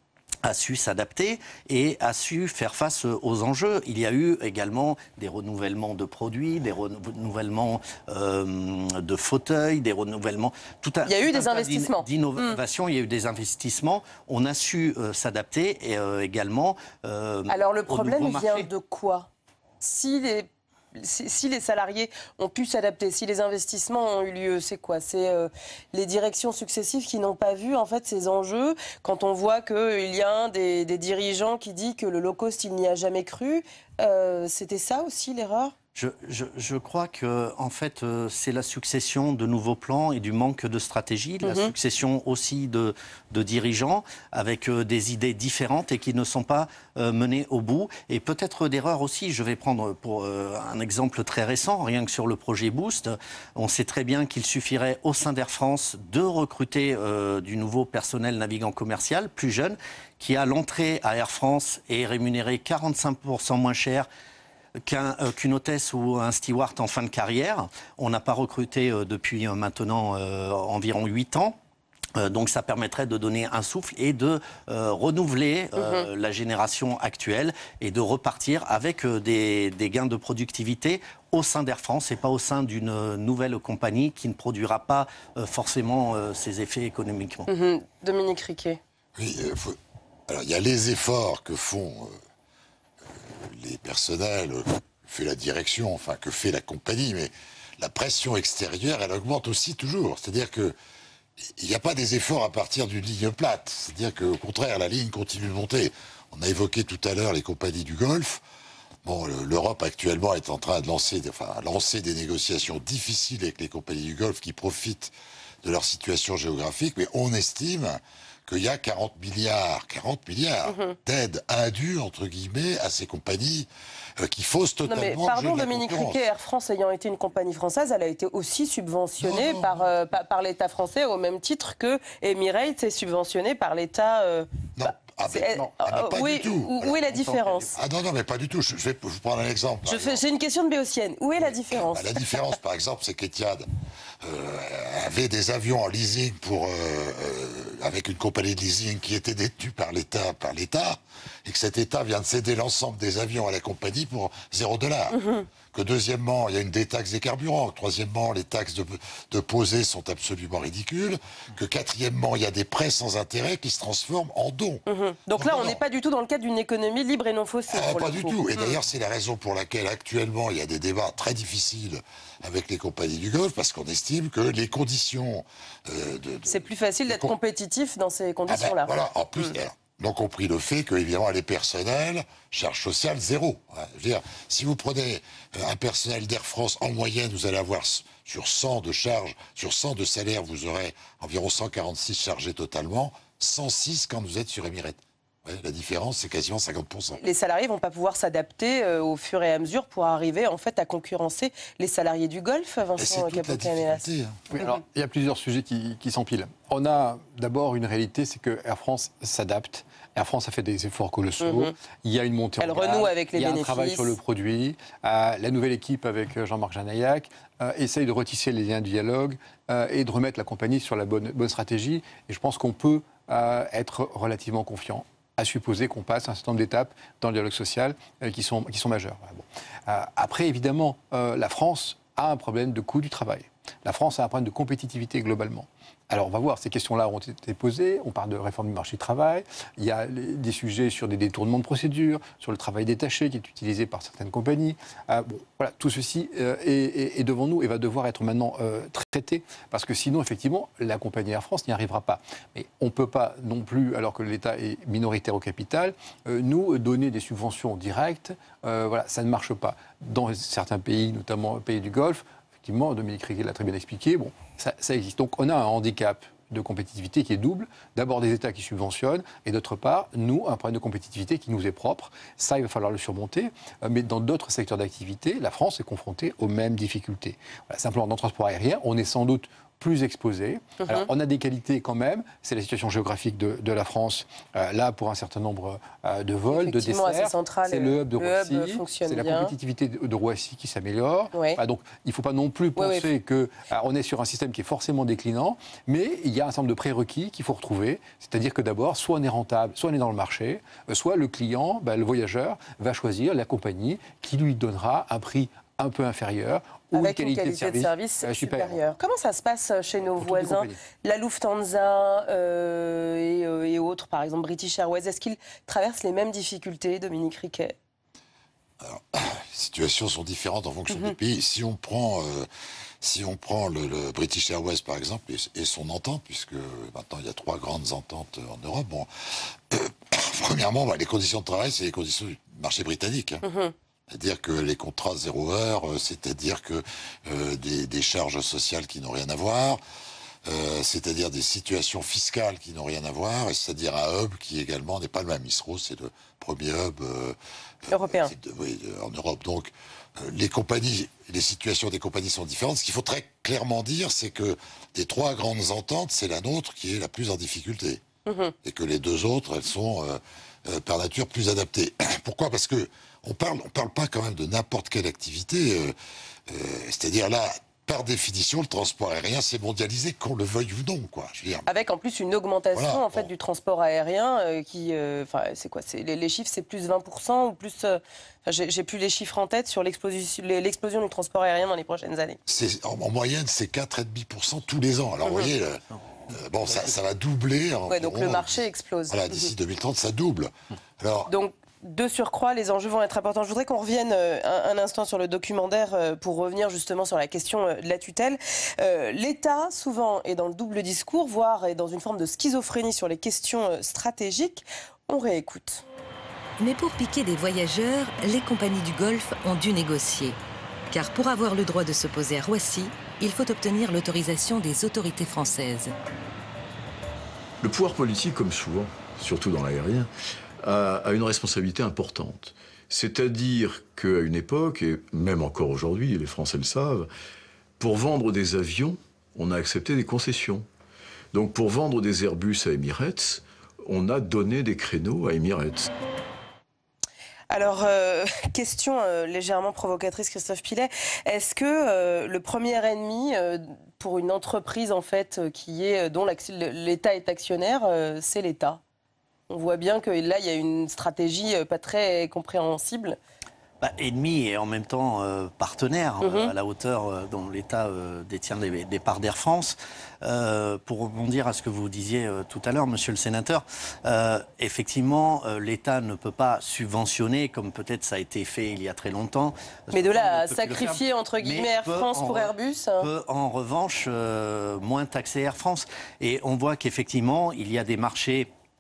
a su s'adapter et a su faire face aux enjeux. Il y a eu également des renouvellements de produits, des renouvellements euh, de fauteuils, des renouvellements. Tout il y a eu des investissements. D'innovation, il y a eu des investissements. On a su s'adapter et également. Alors le problème vient de quoi? Si les si, les salariés ont pu s'adapter, si les investissements ont eu lieu, c'est quoi? C'est euh, les directions successives qui n'ont pas vu en fait ces enjeux. Quand on voit qu'il y a un des, dirigeants qui dit que le low cost il n'y a jamais cru, euh, c'était ça aussi l'erreur? Je, crois que en fait euh, c'est la succession de nouveaux plans et du manque de stratégie, la mhm. succession aussi de, dirigeants avec euh, des idées différentes et qui ne sont pas euh, menées au bout. Et peut-être d'erreurs aussi. Je vais prendre pour un exemple très récent, rien que sur le projet Boost. On sait très bien qu'il suffirait au sein d'Air France de recruter du nouveau personnel navigant commercial plus jeune qui à l'entrée à Air France est rémunéré 45% moins cher euh, qu'une hôtesse ou un steward en fin de carrière. On n'a pas recruté euh, depuis euh, maintenant environ 8 ans. donc ça permettrait de donner un souffle et de renouveler mhm. la génération actuelle et de repartir avec des, gains de productivité au sein d'Air France et pas au sein d'une nouvelle compagnie qui ne produira pas forcément ses effets économiquement. Mhm. Dominique Riquet. Oui, alors il y a les efforts que font les personnels, que fait la direction, enfin que fait la compagnie, mais la pression extérieure, elle augmente aussi toujours. C'est-à-dire que il n'y a pas des efforts à partir d'une ligne plate. C'est-à-dire qu'au contraire, la ligne continue de monter. On a évoqué tout à l'heure les compagnies du Golfe. Bon, l'Europe actuellement est en train de lancer, enfin, lancer des négociations difficiles avec les compagnies du Golfe qui profitent de leur situation géographique, mais on estime qu'il y a 40 milliards, 40 milliards mhm. d'aides indues, entre guillemets, à ces compagnies euh, qui faussent totalement. Non mais pardon, Dominique Riquet, Air France ayant été une compagnie française, elle a été aussi subventionnée par, euh, par, l'État français au même titre que Emirates est subventionné par l'État. Euh, non. Bah, ah non, ah, pas oui, du tout. Où est la différence Ah non, non, mais pas du tout. Je, vais vous prendre un exemple. C'est une question de béotienne. Où est la différence bah, La différence, par exemple, c'est qu'Etiad euh, avait des avions en leasing pour, euh, euh, avec une compagnie de leasing qui était détenue par l'État, par l'État, et que cet État vient de céder l'ensemble des avions à la compagnie pour zéro dollar. Mhm que deuxièmement, il y a une détaxe des carburants, que troisièmement, les taxes de, de posée sont absolument ridicules, que quatrièmement, il y a des prêts sans intérêt qui se transforment en dons. Mhm. Donc là, on n'est pas du tout dans le cadre d'une économie libre et non faussée. Ah, pas du tout. Et mhm. d'ailleurs, c'est la raison pour laquelle actuellement, il y a des débats très difficiles avec les compagnies du Golfe, parce qu'on estime que les conditions euh, de, C'est plus facile d'être compétitif dans ces conditions-là. Ah ben, voilà, en plus, mhm donc compris le fait que, évidemment, les personnels, charge sociale zéro. Je veux dire, si vous prenez euh, un personnel d'Air France, en moyenne, vous allez avoir sur 100 de charges, sur 100 de salaires, vous aurez environ 146 chargés totalement. 106 quand vous êtes sur Emirates. Ouais, la différence, c'est quasiment 50%. Les salariés vont pas pouvoir s'adapter euh, au fur et à mesure pour arriver en fait à concurrencer les salariés du c'est Vincent Capocanelas. hein. Oui, alors, il y a plusieurs sujets qui, qui s'empilent. On a d'abord une réalité, c'est que Air France s'adapte. Air France a fait des efforts colossaux. Mhm. Il y a une montée Elle en gamme. renoue avec les Il y a un bénéfices. travail sur le produit. Euh, la nouvelle équipe avec euh, Jean-Marc Janaillac euh, essaye de retisser les liens de dialogue euh, et de remettre la compagnie sur la bonne, bonne stratégie. Et je pense qu'on peut euh, être relativement confiant à supposer qu'on passe un certain nombre d'étapes dans le dialogue social euh, qui, sont, majeures. Euh, après, évidemment, euh, la France a un problème de coût du travail. La France a un problème de compétitivité globalement. Alors on va voir, ces questions-là ont été posées, on parle de réforme du marché du travail, il y a les- des sujets sur des détournements de procédures, sur le travail détaché qui est utilisé par certaines compagnies. Euh, tout ceci euh, est, devant nous et va devoir être maintenant euh, traité, parce que sinon, effectivement, la compagnie Air France n'y arrivera pas. Mais on ne peut pas non plus, alors que l'État est minoritaire au capital, nous donner des subventions directes, voilà, ça ne marche pas. Dans certains pays, notamment pays du Golfe, effectivement, Dominique Riquet l'a très bien expliqué, ça, existe. Donc on a un handicap de compétitivité qui est double. D'abord des États qui subventionnent et d'autre part, nous, un problème de compétitivité qui nous est propre. Ça, il va falloir le surmonter. Euh, Mais dans d'autres secteurs d'activité, la France est confrontée aux mêmes difficultés. Simplement, dans le transport aérien, on est sans doute plus exposé. Alors, on a des qualités quand même. C'est la situation géographique de, de la France, euh, là, pour un certain nombre euh, de vols, de desserts. C'est le hub de le Roissy. C'est la compétitivité de, de Roissy qui s'améliore. Oui. Voilà, donc, il ne faut pas non plus Oui, oui. penser que ah, on est sur un système qui est forcément déclinant, mais il y a un certain nombre de prérequis qu'il faut retrouver. C'est-à-dire que d'abord, soit on est rentable, soit on est dans le marché, euh, soit le client, bah, le voyageur, va choisir la compagnie qui lui donnera un prix un peu inférieur ou Avec une qualité, de service, euh, supérieure. Comment ça se passe chez nos Pour voisins. La Lufthansa euh, et, euh, et autres, par exemple British Airways, est-ce qu'ils traversent les mêmes difficultés, Dominique Riquet? Les situations sont différentes en fonction Mhm. des pays. Si on prend, euh, si on prend le, le British Airways par exemple et, et son entente, puisque maintenant il y a trois grandes ententes en Europe. Bon, premièrement, bah, les conditions de travail, c'est les conditions du marché britannique. hein. Mhm. C'est-à-dire que les contrats zéro heure, euh, c'est-à-dire que euh, des, des charges sociales qui n'ont rien à voir, euh, c'est-à-dire des situations fiscales qui n'ont rien à voir, et c'est-à-dire un hub qui également n'est pas le même. ISRO, c'est le premier hub euh, Européen. de- oui, de- en Europe. Donc, les compagnies, les situations des compagnies sont différentes. Ce qu'il faut très clairement dire, c'est que des trois grandes ententes, c'est la nôtre qui est la plus en difficulté. Mhm. Et que les deux autres, elles sont euh, par nature plus adaptées. Pourquoi? Parce que on parle, on parle pas quand même de n'importe quelle activité. euh, euh, C'est-à-dire là, par définition, le transport aérien s'est mondialisé, qu'on le veuille ou non, quoi. Je veux dire, Avec en plus une augmentation Voilà, en fait bon. du transport aérien euh, qui, euh, enfin c'est quoi? C'est les, les chiffres, c'est plus 20% ou plus. euh, j'ai plus les chiffres en tête sur l'explosion du transport aérien dans les prochaines années. c'est en, en moyenne, c'est 4,5% tous les ans. Alors, vous Mhm. voyez, euh, bon, ça, ça va doubler. Ouais, donc le marché explose. Voilà, d'ici 2030, ça double. Alors, Donc, de surcroît, les enjeux vont être importants. Je voudrais qu'on revienne euh, un, un instant sur le documentaire euh, pour revenir justement sur la question de la tutelle. Euh, L'État, souvent, est dans le double discours, voire est dans une forme de schizophrénie sur les questions stratégiques. On réécoute. Mais pour piquer des voyageurs, les compagnies du Golfe ont dû négocier. Car pour avoir le droit de se poser à Roissy, il faut obtenir l'autorisation des autorités françaises. Le pouvoir politique, comme souvent, surtout dans l'aérien, a, une responsabilité importante. C'est-à-dire qu'à une époque, et même encore aujourd'hui, les Français le savent, pour vendre des avions, on a accepté des concessions. Donc pour vendre des Airbus à Emirates, on a donné des créneaux à Emirates. Alors, euh, question euh, légèrement provocatrice, Christophe Pilet. Est-ce que euh, le premier ennemi pour une entreprise en fait qui est dont l'État est actionnaire, c'est l'État? On voit bien que là, il y a une stratégie pas très compréhensible. Bah, ennemi et en même temps euh, partenaire Mhm. euh, à la hauteur euh, dont l'État détient des, des parts d'Air France. Pour rebondir à ce que vous disiez tout à l'heure, Monsieur le Sénateur, effectivement, l'État ne peut pas subventionner comme peut-être ça a été fait il y a très longtemps. Mais de là à sacrifier entre guillemets Air France pour Airbus hein. peut en revanche moins taxer Air France. Et on voit qu'effectivement, il y a des marchés